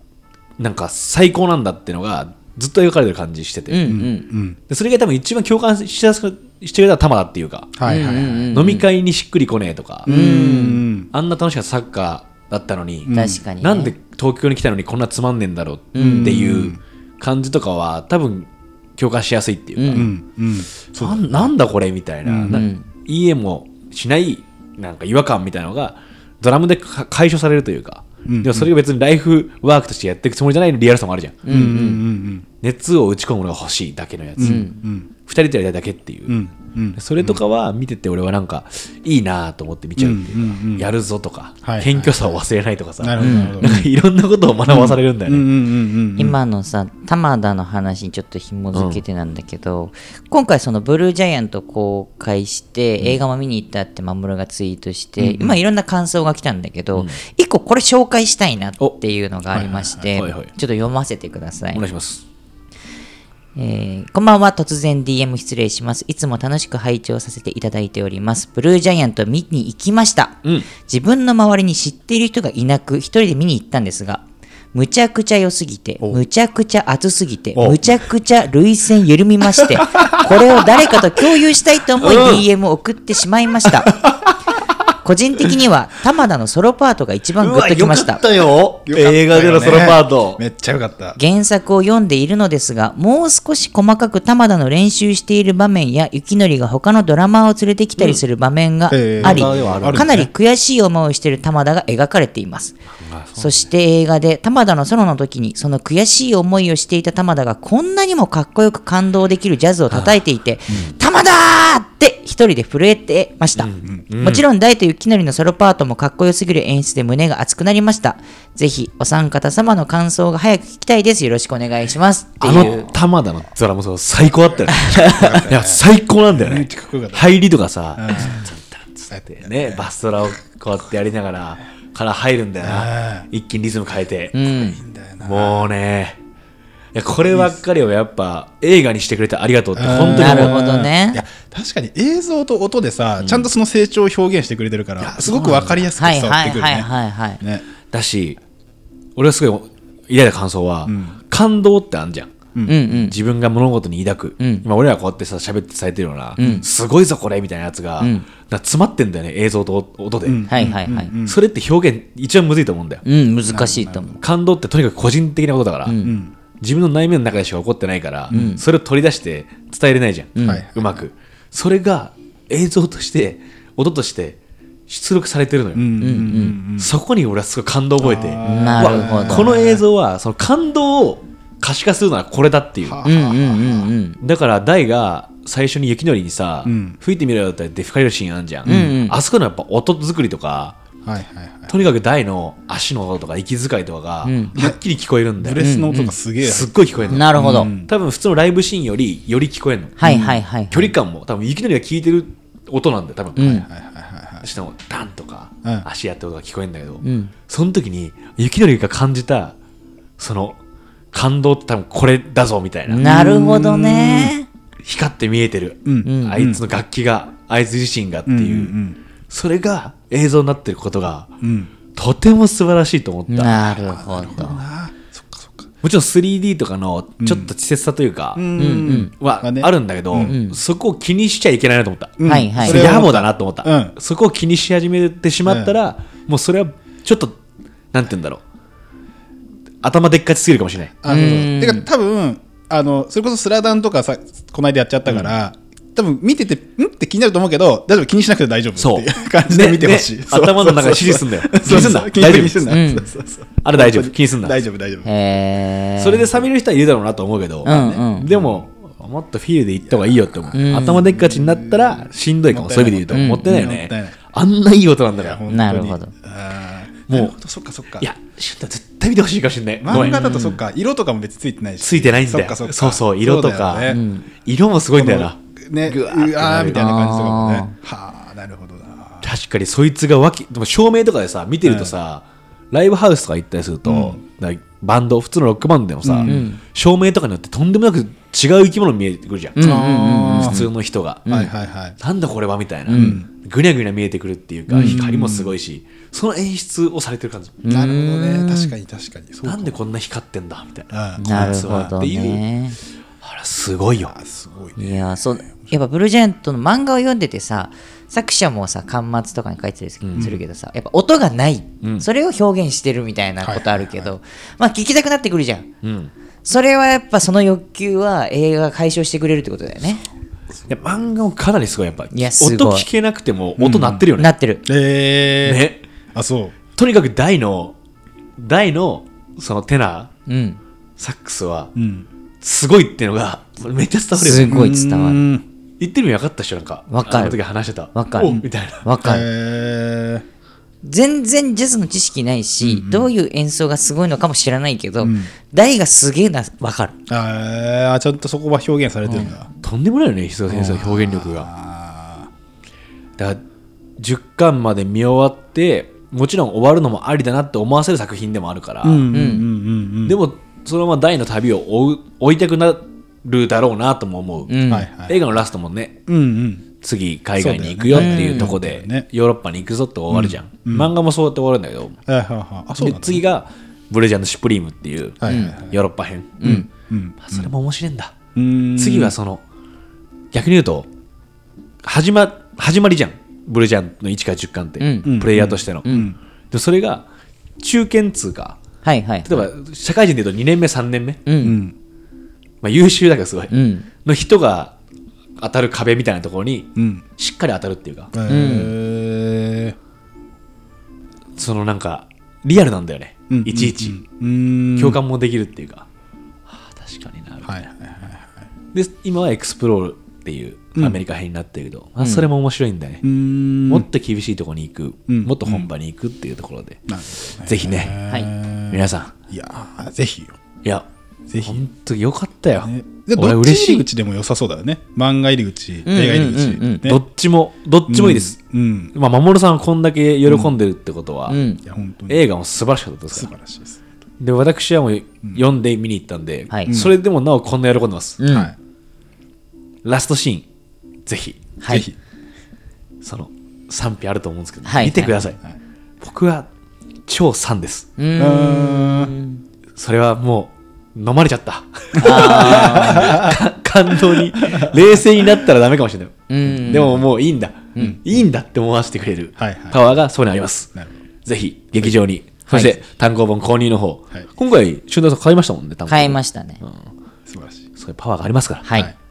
なんか最高なんだってのがずっと描かれてる感じしてて、うんうんでそれが多分一番共感しやすくしてくれた玉田っていうか、はいはいはい。飲み会にしっくりこねえとか、うん。あんな楽しかったサッカーだったのに、確かにねなんで東京に来たのにこんなつまんねえんだろうっていう感じとかは多分共感しやすいっていううか、ん。うなん。んなんだこれみたいな,、いい絵もしないなんか違和感みたいなのがドラムでか解消されるというか、でもそれが別にライフワークとしてやっていくつもりじゃないリアルさもあるじゃん、うん。うん。熱を打ち込むのが欲しいだけのやつ、二うん。人でやりたいだけっていう、うん。うん。それとかは見てて俺はなんかいいなと思って見ちゃうっていうか、うんうんうんやるぞとか、はい謙虚さを忘れないとかさ、なるほどなるほど。なんかいろんなことを学ばされるんだようね。んうんうんうん。今のさ玉田の話にちょっと紐づけてなんだけど、今回そのブルージャイアント公開して映画も見に行ったって守がツイートして、今いろんな感想が来たんだけど、一個これ紹介したいなっていうのがありましてちおはょいっはいはいはいはいと読ませてくださいお願いします。えーこんばんは、突然 DM 失礼します。いつも楽しく拝聴させていただいております。ブルージャイアント見に行きました。うん自分の周りに知っている人がいなく、一人で見に行ったんですが、むちゃくちゃ良すぎて、むちゃくちゃ熱すぎて、むちゃくちゃ涙腺緩みま して、これを誰かと共有したいと思い DM を送ってしまいました。個人的には、玉田のソロパートが一番グッときました。よよかったよね映画でのソロパート。めっちゃよかった。原作を読んでいるのですがもう少し細かく玉田の練習している場面や雪のりが他のドラマーを連れてきたりする場面がありええ、ドラマではあるんですねかなり悔しい思いをしている玉田が描かれていますそして映画で玉田のソロの時にその悔しい思いをしていた玉田がこんなにもかっこよく感動できるジャズを叩いていて「玉田!」って一人で震えてました、もちろん大と雪のりのソロパートもかっこよすぎる演出で胸が熱くなりましたぜひお三方様の感想が早く聞きたいですよろしくお願いしますってあいのう玉田のドラムソロ最高だ ったよね。いや、最高なんだよめっねちゃ。かっこよかった。入りとかさ、伝えて。ね、バスドラをこうやってやりながら、から入るんだよなう。一気にリズム変えて。うんもうね、いやこればっかりをやっぱ映画にしてくれてありがとうって、本当になる思う。ほどいねや確かに映像と音でさ、ちゃんとその成長を表現してくれてるからすごく分かりやすくはい伝わっはていくるはいね。はいはいねだし、俺はすごい嫌な感想は、感動ってあんじゃん。うんうん自分が物事に抱く、ん今俺らこうやってさ喋って伝えてるような、すごいぞこれみたいなやつが、なんか詰まってんだよね映像と音で、はいはいはいそれって表現一番むずいと思うんだよ、うん難しいと思う感動ってとにかく個人的なことだから、自分の内面の中でしか起こってないから、それを取り出して伝えれないじゃん、うはいうまくそれが映像として音として出力されてるのよ、そこに俺はすごい感動を覚えてなるほうわどこの映像はその感動を可視化するのはこれだっていう、うんうんうんうんだから大が最初に雪のりにさ、ん吹いてみろよってデフカリるシーンあんじゃん、んうんあそこのやっぱ音作りとかはいはいはい。とにかく大の足の音とか息遣いとかがはっきり聞こえるんだブよ、レスの音がすげえ。すっごい聞こえるのなるほど、多分普通のライブシーンよりより聞こえるの、はいはいはい距離感も多分雪のりが聞いてる音なんだよ多分、うんはいはいはいはい。しかもダンとか、うん足やって音が聞こえるんだけど、んその時に雪のりが感じたその感動って多分これだぞみたいななるほどね光って見えてる、んあいつの楽器が、あいつ自身がっていう、それが映像になってることが、とても素晴らしいと思ったなるほどあーそっかそっか。もちろん 3D とかのちょっと稚拙さというか、はまあねあるんだけど、そこを気にしちゃいけないなと思った、んはいはいそれ野暮だなと思った、うんそこを気にし始めてしまったら、もうそれはちょっとなんて言うんだろう頭でっかちすぎるかもしれないあそうそうてか多分あのそれこそスラダンとかさこの間やっちゃったから、多分見ててんって気になると思うけど大丈夫気にしなくて大丈夫そっうていう感じで見てほしい、ねねそう頭の中で指示すんだよそうそう気にすんな気にすんな大丈夫そうそうそうあれ大丈夫気にすんな大丈夫大丈夫へえそれで寂れる人はいるだろうなと思うけど、んうんでももっとフィールで行った方がいいよって思う、頭でっかちになったらしんどいかも、うんそういう意味で言うと、うんもったいないよねも、ったいないあんないい音なんだからいや本当になるほどあーもうなるほどそっかそっかしゅんた絶対見てほしいかもしれないごめ漫ん画だとそっか色とかも別についてないしついてないんだそっよかそっかそうそう色とかそうだよね色もすごいんだよなねぐうわわーってなるーみたいな感じとかもねはあなるほどな確かにそいつがわきでも照明とかでさ見てるとさ、ライブハウスとか行ったりすると、なんかバンド普通のロックバンドでもさ、照明とかによってとんでもなく違う生き物見えてくるじゃん、普通の人が、はいはいはい。なんだこれはみたいな、ぐにゃぐにゃ見えてくるっていうか、光もすごいしその演出をされてる感じ、なるほどね。確かに確かに。そうかなんでこんな光ってんだみたいな、うんなるほどね。あらすごいよあすごいね。いやーそうやっぱブルージャイアントの漫画を読んでてさ作者もさ巻末とかに書いてたりするけどさ、やっぱ音がない、それを表現してるみたいなことあるけど、まあ聞きたくなってくるじゃん、それはやっぱその欲求は映画が解消してくれるってことだよねいや漫画もかなりすごいやっぱいやすごい音聞けなくても音鳴ってるよね、なってるえー、ねあ、そう。とにかく大の大のそのテナーうんサックスはうん。すごいっていうのがめっちゃ伝わるよすねごい伝わるる。言ってる意味分かった人なんかわかるあの時話してたわかるおみたいなわかる、えー、全然ジャズの知識ないし、どういう演奏がすごいのかも知らないけど、大がすげえなわかるあーあ、ちゃんとそこは表現されてるんだ。とんでもないよね石田先生の表現力があだから10巻まで見終わってもちろん終わるのもありだなって思わせる作品でもあるから、あ。うんうんうんでもそのまま大の旅を追う追いたくなるだろうなとも思う、うん。はいはい。映画のラストもねうんうん。次海外に行くよっていうとこそでうだよねヨーロッパに行くぞって終わるじゃん、漫画もそうやって終わるんだけどはいはいはい。あ、そうでなんだ。次がブレジャーの「シュプリーム」っていうはいはいはいヨーロッパ編、うん。まあそれも面白いんだ、うん次はその逆に言うと始ま始まりじゃんブレジャーの1から10巻って、プレイヤーとしての、でそれが中堅通過はいはい例えば社会人で言うと2年目3年目、うん。まあ、優秀だからすごい、うんの人が当たる壁みたいなところにうん。しっかり当たるっていうか、えーそのなんかリアルなんだよね、うんいちいち、うん。共感もできるっていうか、はあ確かにな、はいはいはい。で今はエクスプロールっていうアメリカ編になってるけど、まあ、それも面白いんだね、うん。もっと厳しいところに行く、んもっと本場に行くっていうところで、なるほどねぜひね、はい皆さいやー、ぜひよ。んいやぜひ本当よかったよ、ねで俺どっち嬉し入りい口でも良さそうだよね。漫画入り口、映画入り口。うんうんうんうんねどっちもどっちもいいです、うん。まあ、守さんはこんだけ喜んでるってことは、うんいや、本当に映画も素晴らしかったです素から晴らしいです。で私はもう読んで見に行ったんで、はいそれでもなおこんな喜んでます、うんはラストシーンぜひい。はぜいひ。その賛否あると思うんですけど、はい見てください、はいはい僕は超賛ですうーんうん。それはもう飲まれちゃった か感動に冷静になったらダメかもしれない、うんでももういいんだ、いいんだって思わせてくれるはいはいパワーがそこにあります、なるほぜひ劇場に、そして単行本購入の方、はい今回俊太郎さん買いましたもんね単行本変えましたねど素晴らしい。そういうパワーがありますから、はい